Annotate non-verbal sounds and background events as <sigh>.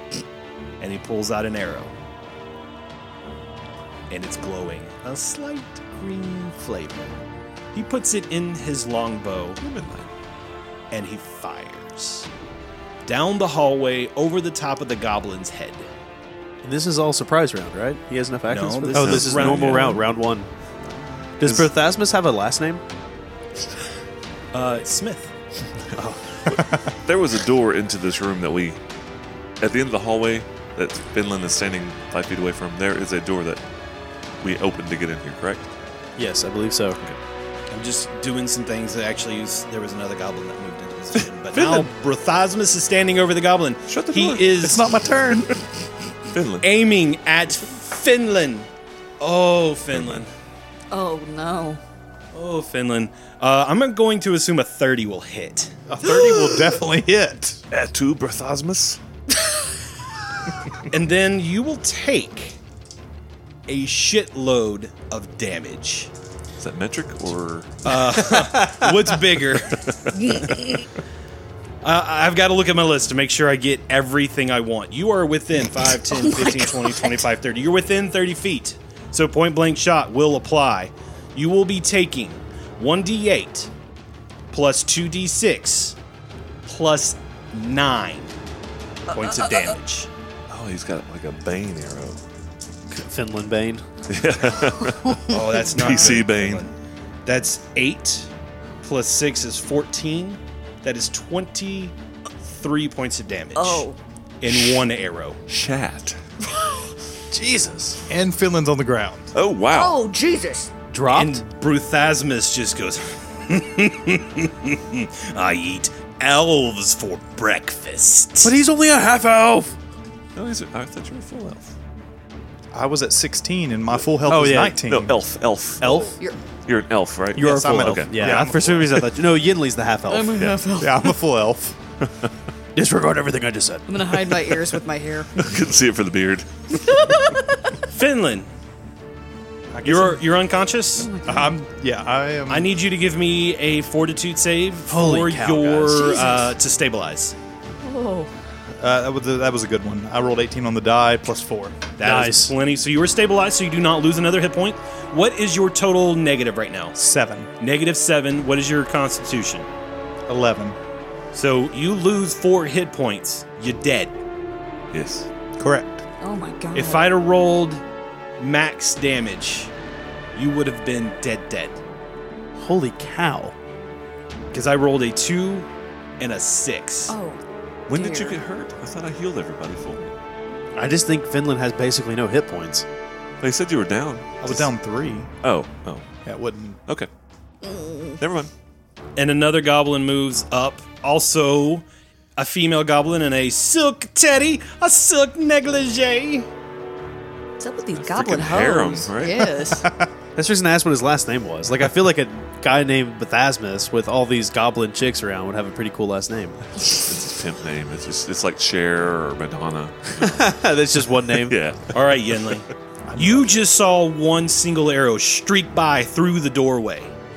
<clears throat> and he pulls out an arrow and it's glowing a slight green flavor he puts it in his longbow and he fires down the hallway over the top of the goblin's head. And this is all surprise round, right? He has enough actions No, for this this? is oh, this is round normal one. round, round one. Does This- Prothasmus have a last name? Uh, Smith. There was a door into this room that we, at the end of the hallway that Finland is standing five feet away from, there is a door that we opened to get in here, correct? Yes, I believe so. I'm just doing some things that actually use, there was another goblin that moved into position. But now Brothasmus is standing over the goblin. Shut the he door. is It's not my turn. Finland. aiming at Finland. Oh, Finland. Oh no. Oh, Finland. Uh, I'm going to assume a 30 will hit. A 30 <gasps> will definitely hit. At two Brathasmus? And then you will take a shitload of damage. Is that metric or What's bigger? Uh, I've got to look at my list to make sure I get everything I want. You are within 5, 10, 15, 20, 25, 30. You're within 30 feet. So point blank shot will apply. You will be taking 1d8 plus 2d6 plus 9 points of damage. oh, he's got like a bane arrow. Finland Bane. Oh, that's not PC good. Bane. Hold on. That's eight plus six is fourteen. That is twenty-three points of damage. Oh. in one arrow. Chat. Jesus. And Finland's on the ground. Oh wow. Oh Jesus. Dropped? And Bruthasmus just goes. <laughs> I eat elves for breakfast. but he's only a half elf. No, he's a, I thought you were a full elf. I was at 16 and my full health Oh, is yeah. 19. No, elf, elf. Elf? You're You're an elf, right? You are Yes, a I'm full an elf. elf. Yeah, Yeah, I- I'm for some reason I thought. No, Yinli's the half elf. I'm gonna half elf. Yeah, I'm a full elf. <laughs> Disregard everything I just said. I'm gonna hide my ears with my hair. <laughs> Couldn't see it for the beard. Finland, I guess you're you're unconscious. Oh I'm, I'm- yeah, I am. I need you to give me a fortitude save Holy for cow, your guys. uh, to stabilize. <laughs> Oh. uh, that, was a, that was a good one. I rolled 18 on the die plus four. That Nice. is plenty. So you were stabilized, so you do not lose another hit point. What is your total negative right now? Seven. Negative seven. What is your constitution? 11. So you lose four hit points. You're dead. Yes. Correct. Oh my god. If I'd have rolled max damage, you would have been dead, dead. Holy cow. Because I rolled a two and a six. Oh. When did you Dear. get hurt? I thought I healed everybody full. I just think Finland has basically no hit points. They said you were down. I was down three. Oh, oh, That wouldn't. okay. Never mind. and another goblin moves up. Also, a female goblin in a silk teddy, a silk negligee. What's up with these goblin freaking harem, hoes? right? <laughs> Yes. That's the reason I asked what his last name was. Like, I feel like a guy named Bathasmus with all these goblin chicks around would have a pretty cool last name. <laughs> It's a pimp name. It's just it's like Cher or Madonna. That's just one name. <laughs> Yeah. All right, Yenling. You just saw one single arrow streak by through the doorway